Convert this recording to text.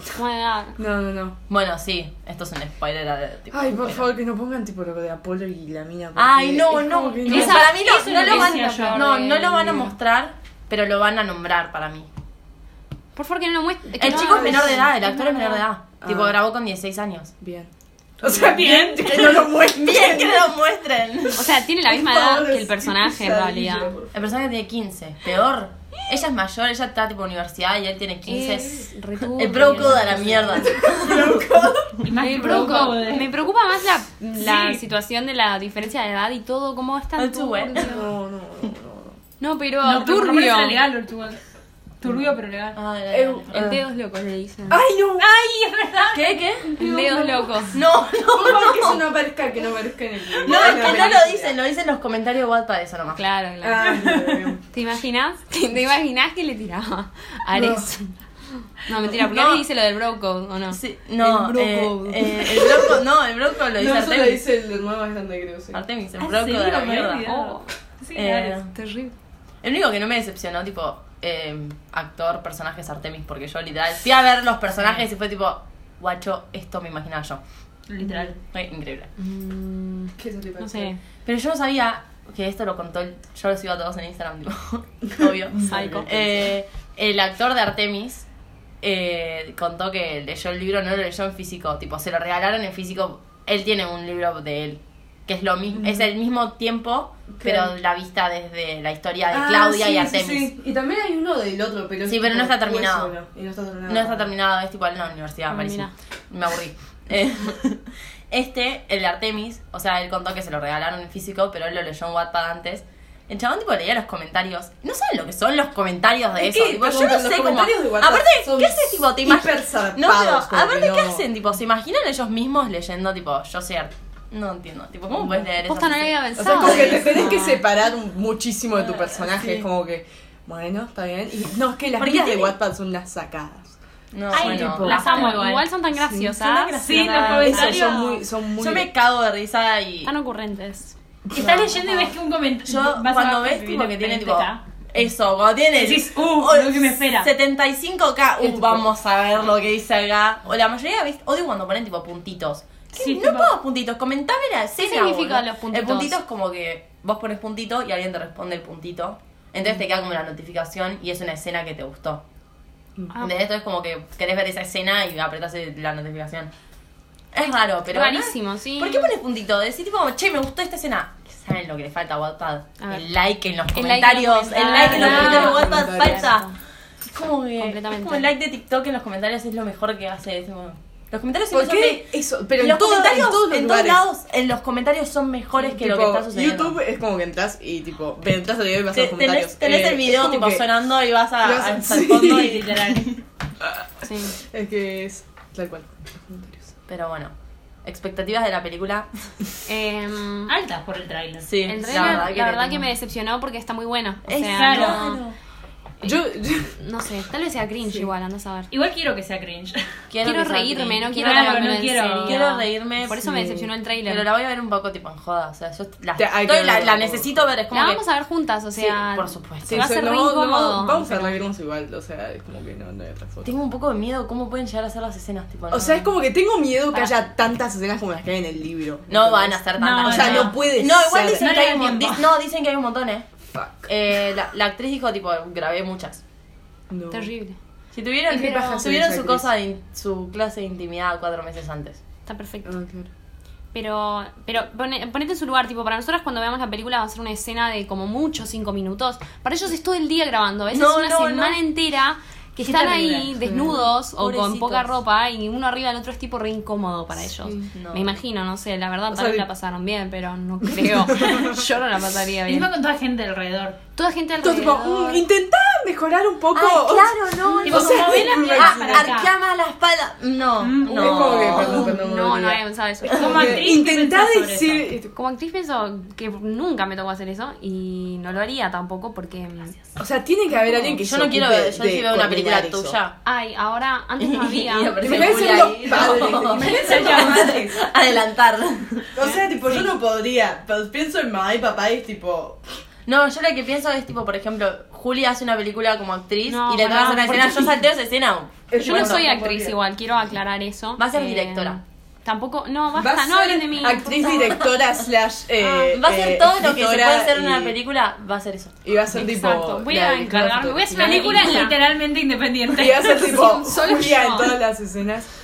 Bueno, No, no, no. bueno, sí, esto es un spoiler. eh, tipo, Ay, por spoiler. favor, que no pongan tipo lo de Apolo y la mina. porque Ay, no, es no. como que Esa- para mí no, no eso es lo lo que van, decía yo, no, de- no lo van a mostrar, pero lo van a nombrar para mí. por favor que no lo muestren. que El no chico es hagan- menor de edad, el actor es menor de edad. Ah. Tipo, grabó con 16 años. Bien. O sea, bien, que no lo muestren. Bien que lo muestren. O sea, tiene la misma Por favor, edad que el es personaje en bizarrillo. realidad. El personaje tiene 15, peor. Ella es mayor, ella está tipo en universidad y él tiene 15. Es returbio. el pro code a la mierda. Y más Me que eh. preocupa, Broco, de- me preocupa más la, la Sí. situación de la diferencia de edad y todo, cómo es tan Al tubo, eh. turbio. No, no, no, no. No, pero No, pero por lo menos turbio. era legal el tubo. Turbio, pero legal. Ah, dale, Eh, dale. El dedos locos le dicen. Ah, Ay, no. ¡Ay, es verdad! ¿Qué? ¿Qué? El dedos locos. No, no. Por favor, que eso no aparezca, que no aparezca en el libro. No, es que no lo dicen, no. lo dicen los comentarios de Wattpad eso nomás. Claro, claro. Ah, no. ¿Te imaginas? ¿Te, te imaginas que le tiraba a Ares? No, mentira, porque No. él dice lo del bro code, ¿o no? Sí, no, El bro eh, code. eh, el bro code- no, el bro code lo dice No, eso lo Artemis. dice el hermano más grande, creo, sí. Artemis, el Ah, bro sí, code a la me mierda. olvidé. Oh, Sí, Eh, Ares. terrible. El único que no me decepcionó, tipo, eh, actor, personajes Artemis, porque yo literal fui a ver los personajes y fue tipo, guacho, esto me imaginaba yo. Literal. Fue increíble. Mm, ¿Qué te no parece? sé. Pero yo no sabía que esto lo contó, el- yo lo sigo a todos en Instagram, tipo, obvio. Psycho. Eh, el actor de Artemis eh, contó que leyó el libro, no lo leyó en físico, tipo, se lo regalaron en físico. Él tiene un libro de él, que es lo mismo, es el mismo tiempo, pero la vista desde la historia de Ah, Claudia sí, y sí, Artemis. sí. Y también hay uno del otro, pero... es Sí, pero no tipo está después, terminado. ¿o no? Y no está terminado. No está terminado, es tipo en la universidad, Ah, malísimo. Me aburrí. Eh, este, el de Artemis, o sea, él contó que se lo regalaron en físico, pero él lo leyó en Wattpad antes. El chabón tipo leía los comentarios. No saben lo que son los comentarios de Es eso. que, tipo, perdón, yo no pero los sé cómo. comentarios de WhatsApp Aparte, son ¿qué haces tipo? ¿Te hiper imaginas? zarpados, No, pero como que aparte, ¿qué no. hacen? Tipo, ¿se imaginan ellos mismos leyendo tipo, yo sé Ar- No entiendo. Tipo, ¿cómo puedes leer eso? Posta no lo había O pensado. sea, es como que te eso. tenés que separar un- muchísimo Ah, de tu personaje. Es como que, bueno, está bien. Y no, es que las Porque líneas de tiene- Wattpad son las sacadas. No, Ay, bueno. tipo, las amo igual. Igual son tan son tan graciosas. graciosas. Sí, los Eso, comentarios. son muy... Son muy Yo me cago de risa Ah, y. Tan ocurrentes. Estás leyendo y ves que un comentario. mm, Yo cuando ves tipo que tiene tipo eso, cuando tiene Decís, uh, oh, lo que me espera. 75k, Es uh, tipo- vamos a ver lo que dice acá. O la mayoría, ¿viste? Odio cuando ponen tipo puntitos. ¿Qué? Sí, no tipo- pongas puntitos, comentame la escena. significan boludo. los puntitos? El puntito es como que vos pones puntito y alguien te responde el puntito. Entonces te queda como la notificación y es una escena que te gustó. Ah, Entonces esto es como que querés ver esa escena y apretás el- la notificación. Es raro, pero. rarísimo, sí. ¿Por qué pones puntito? Decís tipo, che, me gustó esta escena. ¿Saben lo que le falta a Wattpad? A ver. El like en los El like en los comentarios. El like en los comentarios. comentarios de Wattpad Ah, Comentarios. falta. Es como que. Completamente. es como el like de TikTok en los comentarios es lo mejor que hace. es como- los comentarios ¿Por siempre qué son de- eso? Pero en, los todo- en comentarios, todos los en todos lugares. lados, en los comentarios son mejores que lo que Tipo, está sucediendo. YouTube es como que entras y tipo, ve, entras al video y vas a Te- los comentarios. tenés tenés Eh, el es video como tipo que- sonando y vas a, Lo a- hacen- hasta el sí. fondo y literal. Sí. Es que es tal cual. los comentarios. Pero bueno, expectativas de la película. Em, Altas por el trailer. mm. Sí, el trailer, la verdad, que, me decepcionó porque está muy bueno. O Es sea, claro. no, Eh, Yo, yo- no sé, tal vez sea cringe igual, anda a saber. Igual quiero que sea cringe. Quiero, reírme, no quiero Claro, tomármelo no en quiero. serio. Ah, Quiero reírme. Por eso me decepcionó el trailer. Pero la voy a ver un poco tipo en joda. O sea, yo est- la, Te- hay estoy- que la, verla. la necesito ver. Es como La que- vamos a ver juntas, o sea. por supuesto. Se va a sí, hacer no, re no, incómodo. vamos a reírnos igual, o sea, es como que no, no hay otra forma. Tengo un poco de miedo cómo pueden llegar a ser las escenas. Tipo, no. O sea, es como que tengo miedo que haya tantas escenas como las que hay en el libro. No Entonces, van a ser tantas. No, O sea, no. no, puede No, igual ser. dicen No que le hay un da montón. tiempo. No, dicen que hay un montón, eh. Fuck. Eh, la, la actriz dijo, tipo, grabé muchas. No. Terrible. Si tuvieron, Es que paja ser tuvieron esa su actriz. cosa, de in- su clase de intimidad cuatro meses antes. Está perfecto. Ah, claro. Pero, pero pone- ponete en su lugar, tipo, para nosotras cuando veamos la película va a ser una escena de como mucho, cinco minutos. Para ellos es todo el día grabando, a veces No, una no, semana no. entera que Qué están terrible. ahí desnudos o con Pobrecitos. poca ropa y uno arriba del otro es tipo re incómodo para ellos. No. Me imagino, no sé, la verdad O tal sea, vez de- la pasaron bien, pero no creo. Yo no la pasaría bien. Encima con toda gente alrededor. Toda gente Entonces, alrededor. tipo, mm, intentá mejorar un poco. Ay, claro, no, Y no. vos como ven la es mirada Ah, para acá. arquea más la espalda. No, Mm. Es como que no. perdón, perdón, No, no boluda. había pensado eso. Como actriz, ¿qué Intentá pensás sobre eso? decir. Como actriz pienso que nunca me tocó hacer eso y no lo haría tampoco porque... mm, O sea, tiene que haber alguien que Yo se no quiero ocupe ver, yo no de quiero ver una película coordinar eso. tuya. Ay, ahora antes no había... Y aparece Me parece Julia lo ahí. padre. No. Me Se llama Matrix. Adelantar. O sea, tipo, yo no podría. Pero pienso en mamá y papá y es tipo. No, yo lo que pienso es tipo, por ejemplo, Julia hace una película como actriz No, y le toca pará, hacer una ¿por escena, qué? yo salteo esa escena. Yo no soy podría. actriz igual, quiero aclarar eso. Eh, Va a ser directora. Tampoco, no, Va a basta, no ser hablen de mí. Actriz, directora, slash. eh, Ah, Va a ser eh, todo lo que se puede escritora hacer en una y- película, va a ser eso. Y va a ser tipo. Exacto, voy la a directora encargarme, voy a hacer una película Película en la... literalmente independiente. Y va a ser tipo. Sí, solo Julia yo. en todas las escenas.